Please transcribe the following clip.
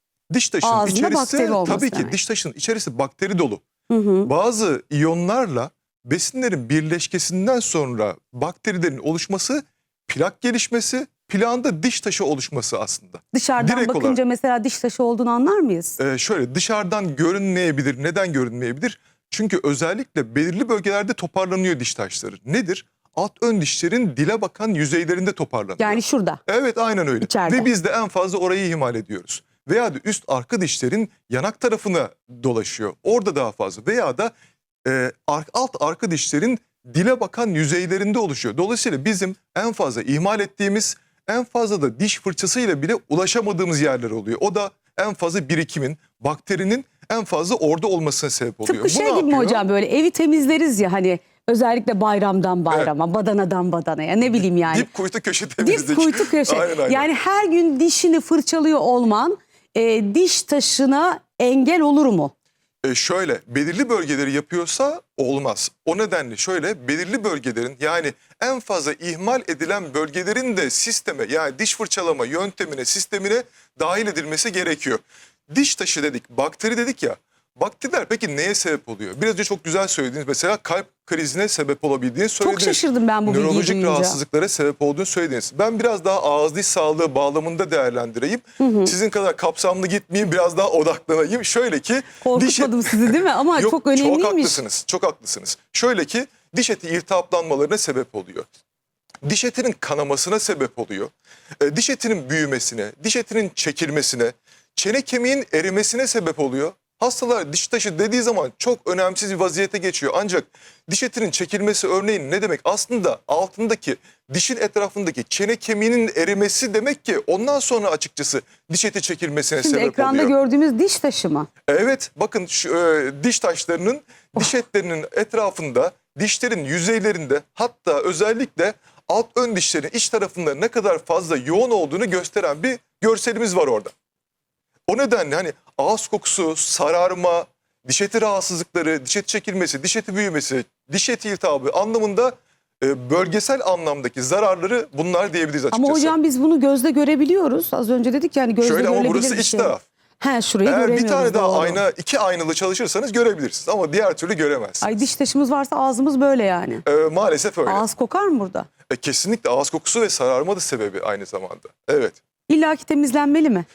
Diş taşının Ağzında içerisi tabii ki demek. diş taşının içerisi bakteri dolu. Hı hı. Bazı iyonlarla besinlerin birleşkesinden sonra bakterilerin oluşması, plak gelişmesi, planda diş taşı oluşması aslında. Dışarıdan Direkt bakınca olarak. mesela diş taşı olduğunu anlar mıyız? Ee, şöyle dışarıdan görünmeyebilir. Neden görünmeyebilir? Çünkü özellikle belirli bölgelerde toparlanıyor diş taşları. Nedir? Alt ön dişlerin dile bakan yüzeylerinde toparlanıyor. Yani şurada. Evet aynen öyle. İçeride. Ve biz de en fazla orayı ihmal ediyoruz. Veya da üst arka dişlerin yanak tarafına dolaşıyor. Orada daha fazla. Veya da e, alt arka dişlerin dile bakan yüzeylerinde oluşuyor. Dolayısıyla bizim en fazla ihmal ettiğimiz, en fazla da diş fırçasıyla bile ulaşamadığımız yerler oluyor. O da en fazla birikimin, bakterinin en fazla orada olmasına sebep oluyor. Tıpkı Bu şey gibi mi hocam böyle evi temizleriz ya hani özellikle bayramdan bayrama, badanadan badanaya ne bileyim yani. Dip kuytu köşe temizlik. Dip kuytu köşe. Aynen, aynen. Yani her gün dişini fırçalıyor olman e, diş taşına engel olur mu? E şöyle belirli bölgeleri yapıyorsa olmaz. O nedenle şöyle belirli bölgelerin yani en fazla ihmal edilen bölgelerin de sisteme yani diş fırçalama yöntemine sistemine dahil edilmesi gerekiyor. Diş taşı dedik bakteri dedik ya bakteriler peki neye sebep oluyor? Biraz önce çok güzel söylediniz mesela kalp krizine sebep olabildiğini söylediniz. şaşırdım ben bu bilgiyi Nörolojik duyunca. rahatsızlıklara sebep olduğunu söylediniz. Ben biraz daha ağız diş sağlığı bağlamında değerlendireyim. Sizin kadar kapsamlı gitmeyeyim biraz daha odaklanayım. Şöyle ki diş Korkutmadım sizi değil mi? Ama Yok, çok önemliymiş. Çok haklısınız. Çok haklısınız. Şöyle ki diş eti iltihaplanmalarına sebep oluyor. Diş etinin kanamasına sebep oluyor. E, diş etinin büyümesine, diş etinin çekilmesine, çene kemiğin erimesine sebep oluyor. Hastalar diş taşı dediği zaman çok önemsiz bir vaziyete geçiyor. Ancak diş etinin çekilmesi örneğin ne demek? Aslında altındaki dişin etrafındaki çene kemiğinin erimesi demek ki ondan sonra açıkçası diş eti çekilmesine Şimdi sebep ekranda oluyor. gördüğümüz diş taşı mı? Evet bakın şu, e, diş taşlarının diş etlerinin etrafında dişlerin yüzeylerinde hatta özellikle alt ön dişlerin iç tarafında ne kadar fazla yoğun olduğunu gösteren bir görselimiz var orada. O nedenle hani ağız kokusu, sararma, diş eti rahatsızlıkları, diş eti çekilmesi, diş eti büyümesi, diş eti iltihabı anlamında e, bölgesel anlamdaki zararları bunlar diyebiliriz açıkçası. Ama hocam biz bunu gözle görebiliyoruz. Az önce dedik yani gözle Şöyle ama burası iç şey. taraf. He şurayı Eğer göremiyoruz. bir tane daha doğru. ayna, iki aynalı çalışırsanız görebilirsiniz ama diğer türlü göremezsiniz. Ay diş taşımız varsa ağzımız böyle yani. Ee, maalesef öyle. Ağız kokar mı burada? E, kesinlikle ağız kokusu ve sararma da sebebi aynı zamanda. Evet. İlla ki temizlenmeli mi?